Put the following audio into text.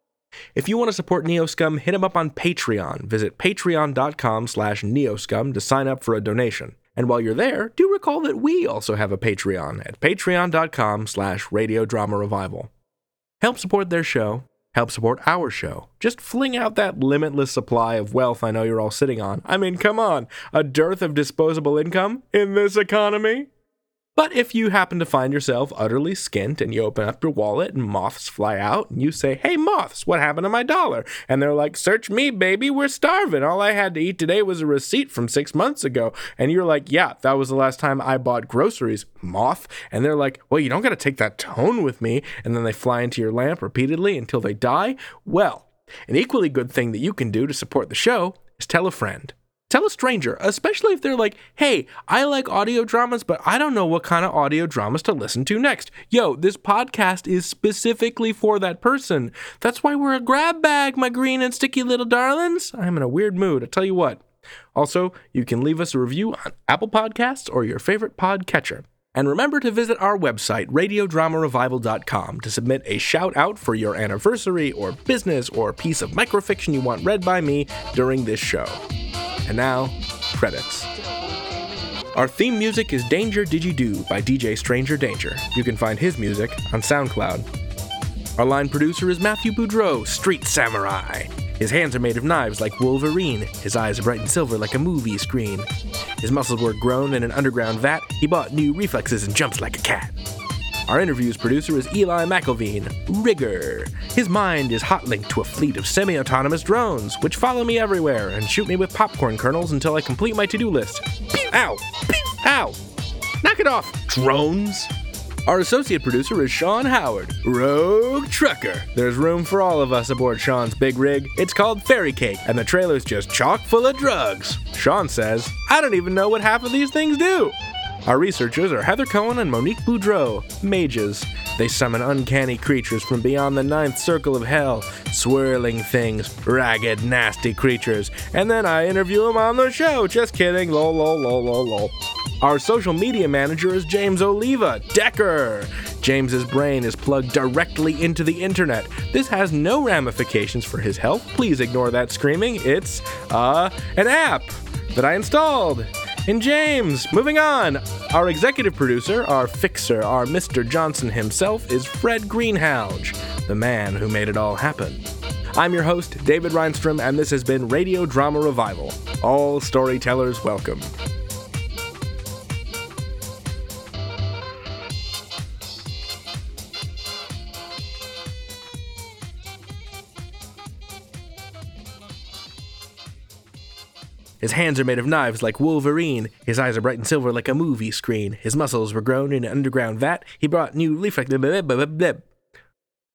If you want to support NeoScum, hit him up on Patreon. Visit patreon.com slash neoscum to sign up for a donation. And while you're there, do recall that we also have a Patreon at patreon.com slash radiodrama revival. Help support their show. Help support our show. Just fling out that limitless supply of wealth I know you're all sitting on. I mean, come on, a dearth of disposable income in this economy? But if you happen to find yourself utterly skint and you open up your wallet and moths fly out and you say, Hey, moths, what happened to my dollar? And they're like, Search me, baby, we're starving. All I had to eat today was a receipt from six months ago. And you're like, Yeah, that was the last time I bought groceries, moth. And they're like, Well, you don't got to take that tone with me. And then they fly into your lamp repeatedly until they die. Well, an equally good thing that you can do to support the show is tell a friend. Tell a stranger, especially if they're like, hey, I like audio dramas, but I don't know what kind of audio dramas to listen to next. Yo, this podcast is specifically for that person. That's why we're a grab bag, my green and sticky little darlings. I'm in a weird mood, I tell you what. Also, you can leave us a review on Apple Podcasts or your favorite podcatcher. And remember to visit our website, radiodramarevival.com, to submit a shout out for your anniversary or business or piece of microfiction you want read by me during this show. And now, credits. Our theme music is Danger Did You Do by DJ Stranger Danger. You can find his music on SoundCloud. Our line producer is Matthew Boudreau, Street Samurai. His hands are made of knives like Wolverine. His eyes are bright and silver like a movie screen. His muscles were grown in an underground vat. He bought new reflexes and jumps like a cat. Our interview's producer is Eli McElveen, Rigger. His mind is hot linked to a fleet of semi autonomous drones, which follow me everywhere and shoot me with popcorn kernels until I complete my to do list. Pew! Ow! Pew! Ow! Knock it off, drones! Our associate producer is Sean Howard, Rogue Trucker. There's room for all of us aboard Sean's big rig. It's called Fairy Cake, and the trailer's just chock full of drugs. Sean says, I don't even know what half of these things do. Our researchers are Heather Cohen and Monique Boudreau, mages. They summon uncanny creatures from beyond the ninth circle of hell, swirling things, ragged, nasty creatures, and then I interview them on the show. Just kidding, lol, lol, lol, lol, lol. Our social media manager is James Oliva Decker. James's brain is plugged directly into the internet. This has no ramifications for his health. Please ignore that screaming. It's uh an app that I installed. And James, moving on. Our executive producer, our fixer, our Mr. Johnson himself is Fred Greenhalge, the man who made it all happen. I'm your host, David Reinstrom, and this has been Radio Drama Revival. All storytellers welcome. His hands are made of knives like Wolverine. His eyes are bright and silver like a movie screen. His muscles were grown in an underground vat. He brought new reflex. bleh, bleh, bleh, bleh, bleh.